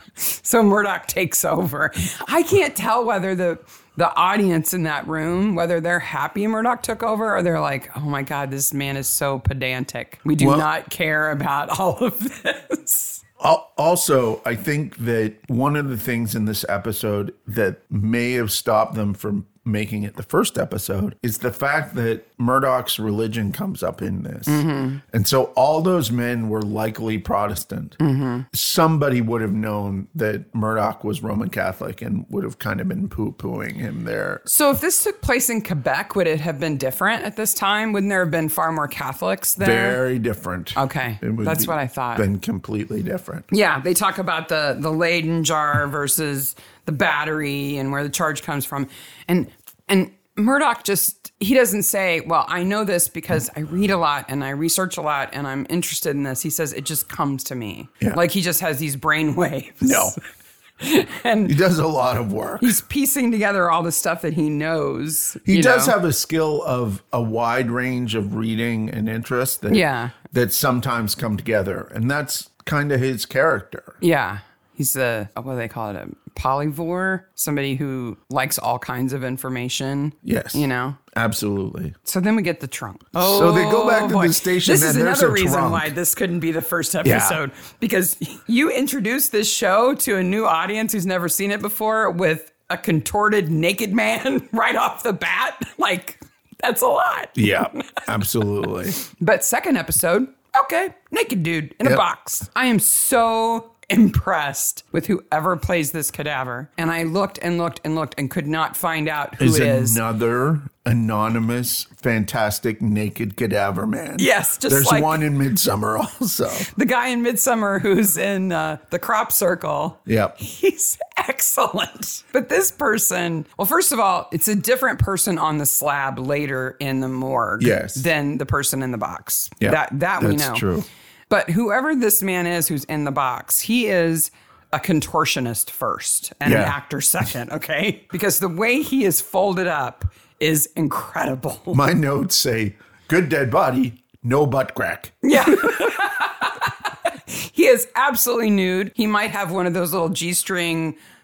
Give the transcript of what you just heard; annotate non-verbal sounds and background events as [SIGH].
so Murdoch takes over. I can't tell whether the the audience in that room, whether they're happy Murdoch took over or they're like, oh my God, this man is so pedantic. We do Well- not care about all of this. Al- Also, I think that one of the things in this episode that may have stopped them from making it the first episode is the fact that Murdoch's religion comes up in this. Mm-hmm. And so all those men were likely Protestant. Mm-hmm. Somebody would have known that Murdoch was Roman Catholic and would have kind of been poo pooing him there. So if this took place in Quebec, would it have been different at this time? Wouldn't there have been far more Catholics there? Very different. Okay. That's what I thought. Been completely different. [LAUGHS] Yeah, they talk about the the Leyden jar versus the battery and where the charge comes from. And and Murdoch just he doesn't say, "Well, I know this because I read a lot and I research a lot and I'm interested in this." He says it just comes to me. Yeah. Like he just has these brain [LAUGHS] waves. No. And He does a lot of work. he's piecing together all the stuff that he knows. He you does know? have a skill of a wide range of reading and interest that Yeah. that sometimes come together, and that's kind of his character. Yeah. He's a, what do they call it? A polyvore? Somebody who likes all kinds of information. Yes, You know? absolutely. So then we get the trunk. Oh, So they go back to boy. the station This and is there's another a reason trunk. why this couldn't be the first episode because you introduce this show to a new audience who's never seen it before with a contorted naked man [LAUGHS] right off the bat. Like, that's a lot. Yeah, [LAUGHS] absolutely. But second episode, okay, naked dude in a Yep. box. I am so impressed with whoever plays this cadaver. And I looked and looked and looked and could not find out who Is it is. another anonymous, fantastic naked cadaver man. Yes, just there's like- one in Midsummer [LAUGHS] also. the guy in Midsummer who's in uh, the crop circle. [LAUGHS] Yep. He's excellent. But this person, well, first of all, it's a different person on the slab later in the morgue Yes. than the person in the box. Yeah, that that we that's know. true. But whoever this man is who's in the box, he is a contortionist first and an Yeah. actor second, okay? [LAUGHS] Because the way he is folded up is incredible. My notes say, "Good dead body, no butt crack." Yeah. [LAUGHS] [LAUGHS] he is absolutely nude. He might have one of those little G string